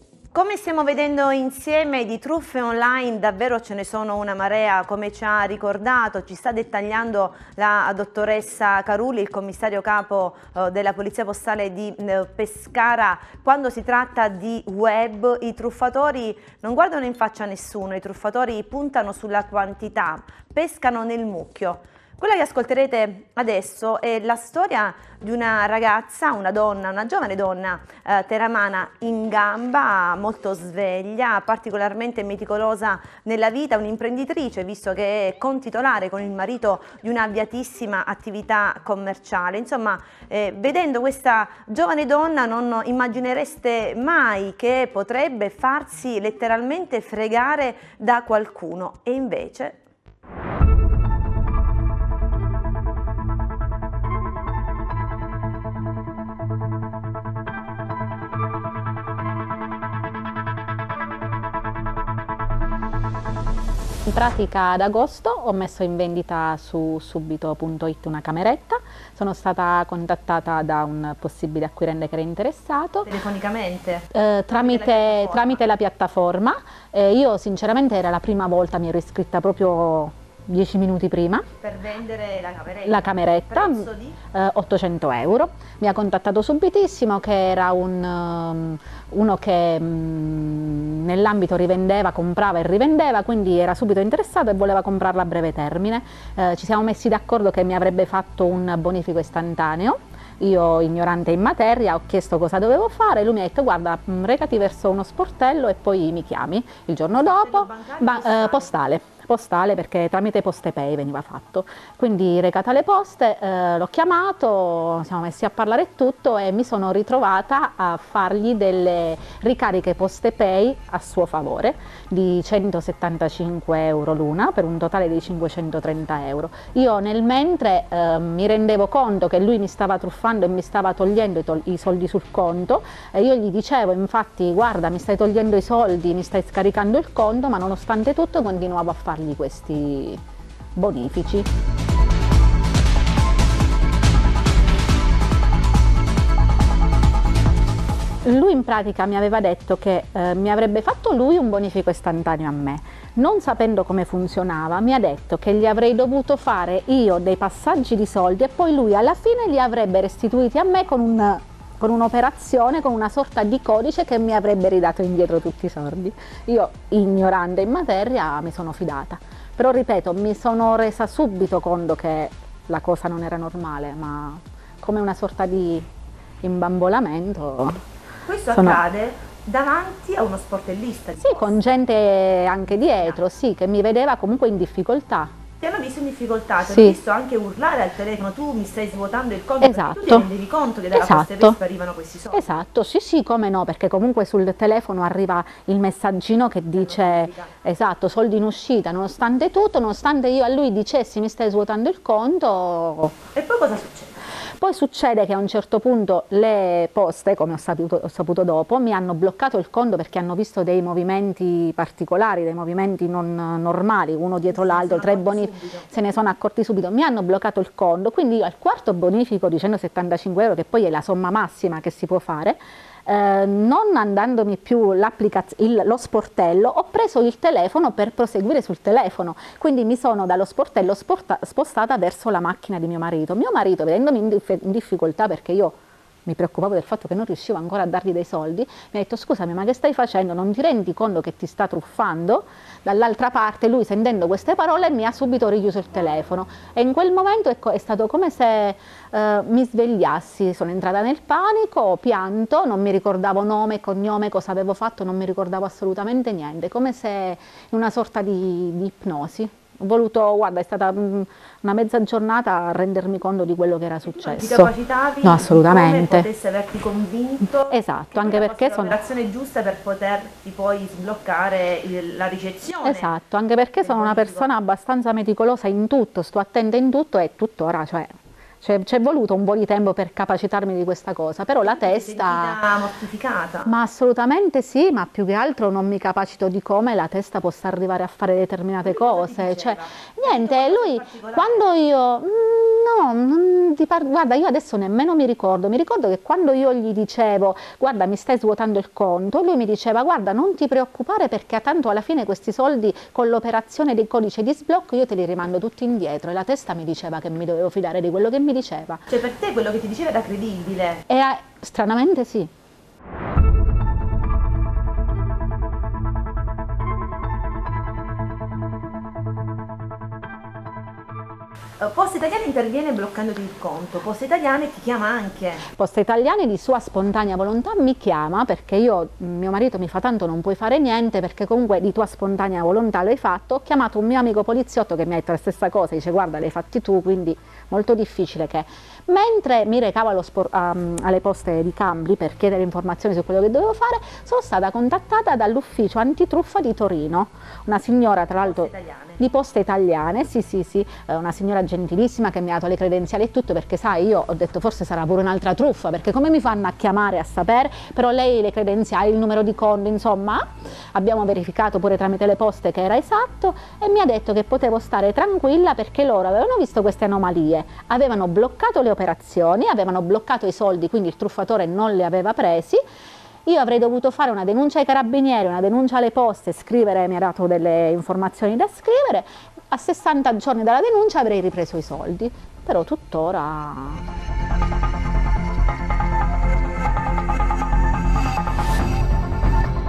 Come stiamo vedendo insieme di truffe online davvero ce ne sono una marea, come ci ha ricordato, ci sta dettagliando la dottoressa Carulli, il commissario capo eh, della Polizia Postale di eh, Pescara. Quando si tratta di web i truffatori non guardano in faccia a nessuno, i truffatori puntano sulla quantità, pescano nel mucchio. Quella che ascolterete adesso è la storia di una ragazza, una donna, una giovane donna eh, teramana in gamba, molto sveglia, particolarmente meticolosa nella vita, un'imprenditrice visto che è contitolare con il marito di un'avviatissima attività commerciale. Insomma, eh, vedendo questa giovane donna non immaginereste mai che potrebbe farsi letteralmente fregare da qualcuno e invece pratica ad agosto ho messo in vendita su subito.it una cameretta, sono stata contattata da un possibile acquirente che era interessato. Telefonicamente? Eh, tramite, la tramite, la piattaforma. Eh, io sinceramente era la prima volta, mi ero iscritta proprio 10 minuti prima. Per vendere la cameretta? La cameretta, eh, 800 euro. Mi ha contattato subitissimo che era un, um, uno che um, nell'ambito rivendeva, comprava e rivendeva, quindi era subito interessato e voleva comprarla a breve termine. Eh, ci siamo messi d'accordo che mi avrebbe fatto un bonifico istantaneo io, ignorante in materia, ho chiesto cosa dovevo fare, lui mi ha detto guarda mm, recati verso uno sportello e poi mi chiami. Il giorno dopo, ba- eh, postale postale perché tramite poste pay veniva fatto. Quindi recata alle poste, eh, l'ho chiamato, siamo messi a parlare e tutto e mi sono ritrovata a fargli delle ricariche poste pay a suo favore di 175 euro l'una per un totale di 530 euro. Io nel mentre eh, mi rendevo conto che lui mi stava truffando e mi stava togliendo i, tol- i soldi sul conto e io gli dicevo infatti guarda mi stai togliendo i soldi, mi stai scaricando il conto ma nonostante tutto continuavo a fargli questi bonifici. Lui in pratica mi aveva detto che eh, mi avrebbe fatto lui un bonifico istantaneo a me. Non sapendo come funzionava, mi ha detto che gli avrei dovuto fare io dei passaggi di soldi e poi lui alla fine li avrebbe restituiti a me con un con un'operazione, con una sorta di codice che mi avrebbe ridato indietro tutti i soldi. Io, ignorante in materia, mi sono fidata. Però ripeto, mi sono resa subito conto che la cosa non era normale, ma come una sorta di imbambolamento. Questo sono... accade davanti a uno sportellista? Sì, con gente anche dietro, sì, che mi vedeva comunque in difficoltà ti hanno visto in difficoltà, ti sì. hanno visto anche urlare al telefono, tu mi stai svuotando il conto, esatto. tu ti rendi conto che dalla esatto. posta arrivano questi soldi. Esatto, sì sì, come no, perché comunque sul telefono arriva il messaggino che dice, esatto, soldi in uscita, nonostante tutto, nonostante io a lui dicessi mi stai svuotando il conto. E poi cosa succede? Poi succede che a un certo punto le poste, come ho saputo, ho saputo, dopo, mi hanno bloccato il conto perché hanno visto dei movimenti particolari, dei movimenti non normali, uno dietro l'altro, tre bonifici, se ne sono accorti subito, mi hanno bloccato il conto, quindi io al quarto bonifico di 175 euro, che poi è la somma massima che si può fare, eh, non andandomi più il, lo sportello, ho preso il telefono per proseguire sul telefono, quindi mi sono dallo sportello spostata verso la macchina di mio marito. Mio marito, vedendomi in, dif in difficoltà perché io mi preoccupavo del fatto che non riuscivo ancora a dargli dei soldi, mi ha detto scusami ma che stai facendo, non ti rendi conto che ti sta truffando? Dall'altra parte lui sentendo queste parole mi ha subito richiuso il telefono. E in quel momento ecco, è stato come se eh, mi svegliassi, sono entrata nel panico, ho pianto, non mi ricordavo nome, cognome, cosa avevo fatto, non mi ricordavo assolutamente niente, come se in una sorta di, di ipnosi. Ho voluto, guarda, è stata mm, una mezza giornata a rendermi conto di quello che era successo. Ti capacitavi no, assolutamente. come potesse averti convinto esatto, anche perché sono l'operazione giusta per poterti poi sbloccare il, la ricezione. Esatto, anche perché sono una persona abbastanza meticolosa in tutto, sto attenta in tutto e tuttora, cioè cioè, ci è voluto un po' di tempo per capacitarmi di questa cosa, però la testa... mortificata? Ma assolutamente sì, ma più che altro non mi capacito di come la testa possa arrivare a fare determinate cose. Cioè, niente, lui quando io... Mm, no, par- guarda, io adesso nemmeno mi ricordo, mi ricordo che quando io gli dicevo guarda mi stai svuotando il conto, lui mi diceva guarda non ti preoccupare perché tanto alla fine questi soldi con l'operazione del codice di sblocco io te li rimando tutti indietro e la testa mi diceva che mi dovevo fidare di quello che mi diceva. Cioè per te quello che ti diceva era credibile? Era, stranamente sì. Eh, Poste Italiane interviene bloccandoti il conto, Poste Italiane ti chiama anche. Poste Italiane di sua spontanea volontà mi chiama perché io, mio marito mi fa tanto non puoi fare niente perché comunque di tua spontanea volontà l'hai fatto. Ho chiamato un mio amico poliziotto che mi ha detto la stessa cosa, dice guarda l'hai fatti tu quindi molto difficile che... Mentre mi recavo um, alle poste di Cambri per chiedere informazioni su quello che dovevo fare, sono stata contattata dall'ufficio antitruffa di Torino, una signora tra l'altro di poste italiane, sì sì sì, eh, una signora gentilissima che mi ha dato le credenziali e tutto perché sai io ho detto forse sarà pure un'altra truffa perché come mi fanno a chiamare a sapere, però lei le credenziali, il numero di conto, insomma abbiamo verificato pure tramite le poste che era esatto e mi ha detto che potevo stare tranquilla perché loro avevano visto queste anomalie, avevano bloccato le operazioni, avevano bloccato i soldi, quindi il truffatore non li aveva presi. Io avrei dovuto fare una denuncia ai carabinieri, una denuncia alle poste, scrivere, mi ha dato delle informazioni da scrivere, a 60 giorni dalla denuncia avrei ripreso i soldi, però tuttora...